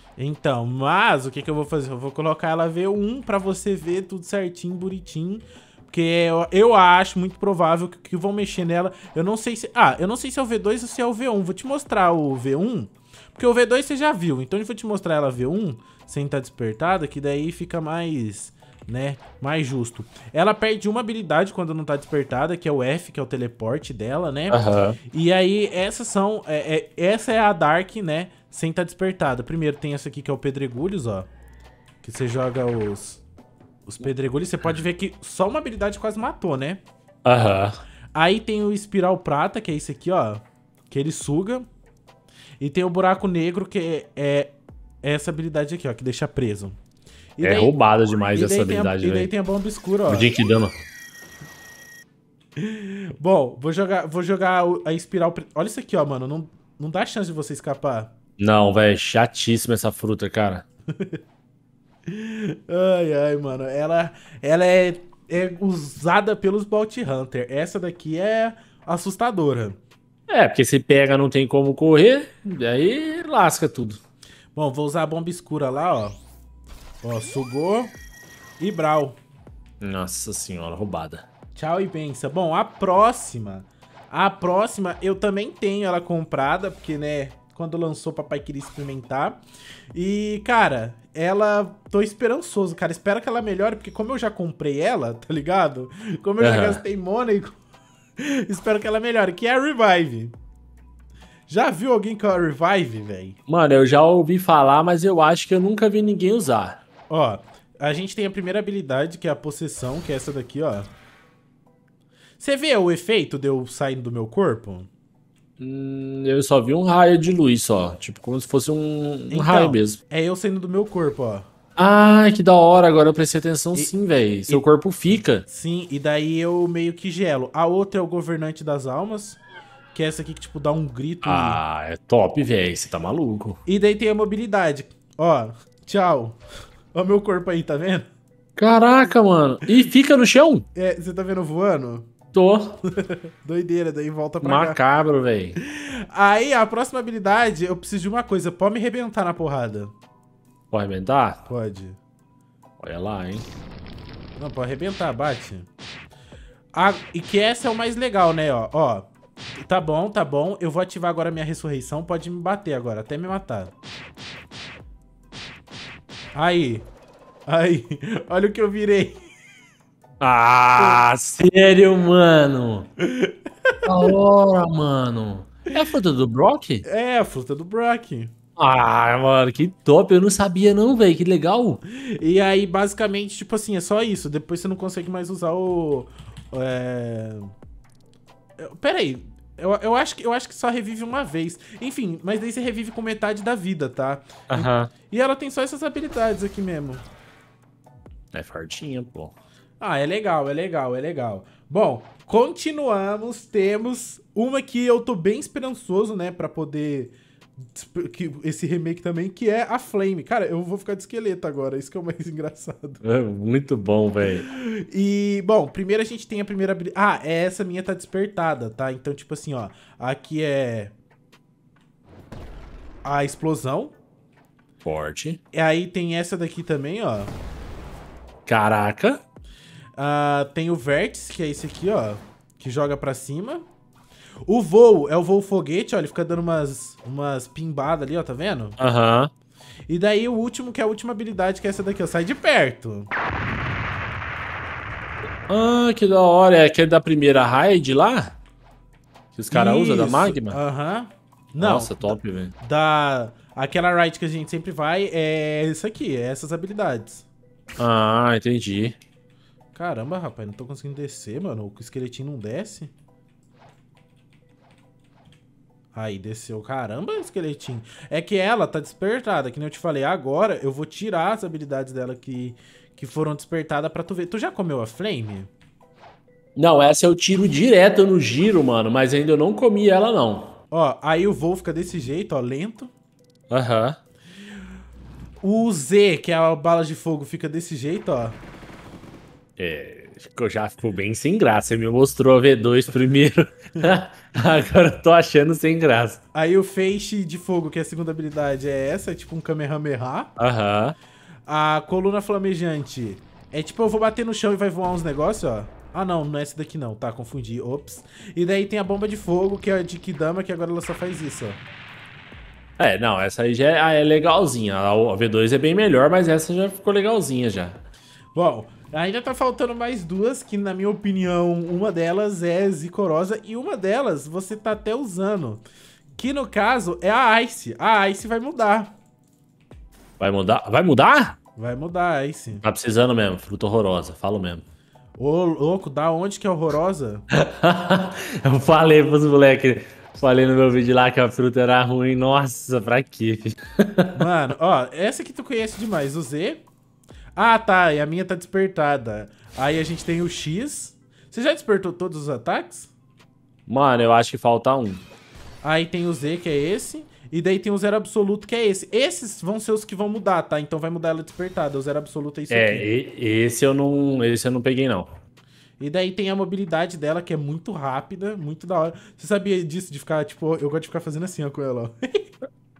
Então, mas o que que eu vou fazer? Eu vou colocar ela V1 pra você ver tudo certinho, bonitinho. Porque eu, eu acho muito provável que, que vão mexer nela. Eu não sei se... Ah, eu não sei se é o V2 ou se é o V1. Vou te mostrar o V1. Porque o V2 você já viu. Então eu vou te mostrar ela V1, sem estar despertada, que daí fica mais... Né? Mais justo. Ela perde uma habilidade quando não tá despertada, que é o F, que é o teleporte dela, né? Aham. E aí, essas são. é- é- essa é a Dark, né? Sem estar despertada. Primeiro tem essa aqui que é o Pedregulhos, ó. Que você joga os. Os pedregulhos. Você pode ver que só uma habilidade quase matou, né? Aham. Aí tem o Espiral Prata, que é esse aqui, ó. Que ele suga. E tem o Buraco Negro, que é, é essa habilidade aqui, ó. Que deixa preso. E É daí- roubada demais essa habilidade, E daí velho. tem a bomba escura, ó. O Jinkidama. Bom, vou jogar, vou jogar a espiral. Olha isso aqui, ó, mano. Não, não dá chance de você escapar. Não, velho, chatíssima essa fruta, cara. Ai, ai, mano. Ela, ela é, é usada pelos Bounty Hunter. Essa daqui é assustadora. É, porque se pega não tem como correr, aí lasca tudo. Bom, vou usar a bomba escura lá, ó. Ó, sugou e brau. Nossa senhora, roubada. Tchau e benção. Bom, a próxima. A próxima eu também tenho ela comprada, porque, né, quando lançou, papai queria experimentar. E, cara, ela. Tô esperançoso, cara. Espero que ela melhore, porque como eu já comprei ela, tá ligado? Como eu já Aham. gastei money. Espero que ela melhore, que é a Revive. Já viu alguém com a Revive, velho? Mano, eu já ouvi falar, mas eu acho que eu nunca vi ninguém usar. Ó, a gente tem a primeira habilidade, que é a possessão, que é essa daqui, ó. Você vê o efeito de eu saindo do meu corpo? Hum, eu só vi um raio de luz só. Tipo, como se fosse um, um Então, raio mesmo. É eu saindo do meu corpo, ó. Ah, que da hora. Agora eu prestei atenção E- sim, velho. Seu e- corpo fica. Sim, e daí eu meio que gelo. A outra é o governante das almas, que é essa aqui que, tipo, dá um grito. e- Ah, é top, velho. Você tá maluco. E daí tem a mobilidade. Ó, tchau. Ó meu corpo aí, tá vendo? Caraca, mano. E fica no chão? É, você tá vendo voando? Tô. Doideira, daí volta pra cá. Macabro, velho. Aí, a próxima habilidade, eu preciso de uma coisa. Pode me arrebentar na porrada. Pode arrebentar? Pode. Olha lá, hein. Não, pode arrebentar, bate. Ah, e que essa é o mais legal, né, ó. Ó, tá bom, tá bom. Eu vou ativar agora a minha ressurreição. Pode me bater agora, até me matar. Aí. Aí. Olha o que eu virei. Ah, sério, mano. Da hora, mano. É a fruta do Brock? É, a fruta do Brock. Ah, mano, que top. Eu não sabia não, velho. Que legal. E aí, basicamente, tipo assim, é só isso. Depois você não consegue mais usar o. É... Pera aí. Eu, eu, acho que, eu acho que só revive uma vez. Enfim, mas daí você revive com metade da vida, tá? Aham. E ela tem só essas habilidades aqui mesmo. É fartinha, pô. Ah, é legal, é legal, é legal. Bom, continuamos. Temos uma que eu tô bem esperançoso, né, pra poder. Que, esse remake também, que é a Flame. Cara, eu vou ficar de esqueleto agora, isso que é o mais engraçado. É muito bom, velho. E, bom, primeiro a gente tem a primeira habilidade. Ah, essa minha tá despertada, tá? Então, tipo assim, ó. Aqui é. A explosão. Forte. E aí tem essa daqui também, ó. Caraca. Ah, tem o vértice, que é esse aqui, ó. Que joga pra cima. O voo é o voo foguete, ó. Ele fica dando umas, umas pimbadas ali, ó. Tá vendo? Aham. E daí o último, que é a última habilidade, que é essa daqui, ó. Sai de perto. Ah, que da hora. É aquele da primeira raid lá? Que os caras usam da. Magma? Aham. Não, Nossa, top, velho. da... Aquela raid que a gente sempre vai é isso aqui, é essas habilidades. Ah, entendi. Caramba, rapaz, não tô conseguindo descer, mano. O esqueletinho não desce. Aí, desceu. Caramba, esqueletinho. É que ela tá despertada, que nem eu te falei. Agora eu vou tirar as habilidades dela que, que foram despertadas pra tu ver. Tu já comeu a flame? Não, essa eu tiro direto no giro, mano. Mas ainda eu não comi ela, não. Ó, aí o voo fica desse jeito, ó, lento. Aham. O Z, que é a bala de fogo, fica desse jeito, ó. É, ficou, já ficou bem sem graça. Você me mostrou a V2 primeiro. Agora eu tô achando sem graça. Aí o feixe de fogo, que é a segunda habilidade, é essa, é tipo um Kamehameha. Aham. A coluna flamejante é tipo, eu vou bater no chão e vai voar uns negócios, ó. Ah, não, não é essa daqui não, tá? Confundi. Ops. E daí tem a bomba de fogo, que é a de Kidama, que agora ela só faz isso, ó. É, não, essa aí já é, ah, é legalzinha. A V2 é bem melhor, mas essa já ficou legalzinha já. Bom, ainda tá faltando mais duas, que na minha opinião, uma delas é Zicorosa e uma delas você tá até usando. Que no caso é a Ice. A Ice vai mudar. Vai mudar? Vai mudar? Vai mudar a Ice. Tá precisando mesmo, fruta horrorosa, falo mesmo. Ô, louco, da onde que é horrorosa? eu falei pros moleques, falei no meu vídeo lá que a fruta era ruim. Nossa, pra quê? Mano, ó, essa que tu conhece demais, o Z. Ah, tá, e a minha tá despertada. Aí a gente tem o X. Você já despertou todos os ataques? Mano, eu acho que falta um. Aí tem o Z, que é esse. E daí tem o zero absoluto, que é esse. Esses vão ser os que vão mudar, tá? Então vai mudar ela despertada. O zero absoluto é isso É, aqui. e- esse eu não, esse eu não peguei não. E daí tem a mobilidade dela, que é muito rápida, muito da hora. Você sabia disso, de ficar, tipo, eu gosto de ficar fazendo assim, ó, com ela, ó.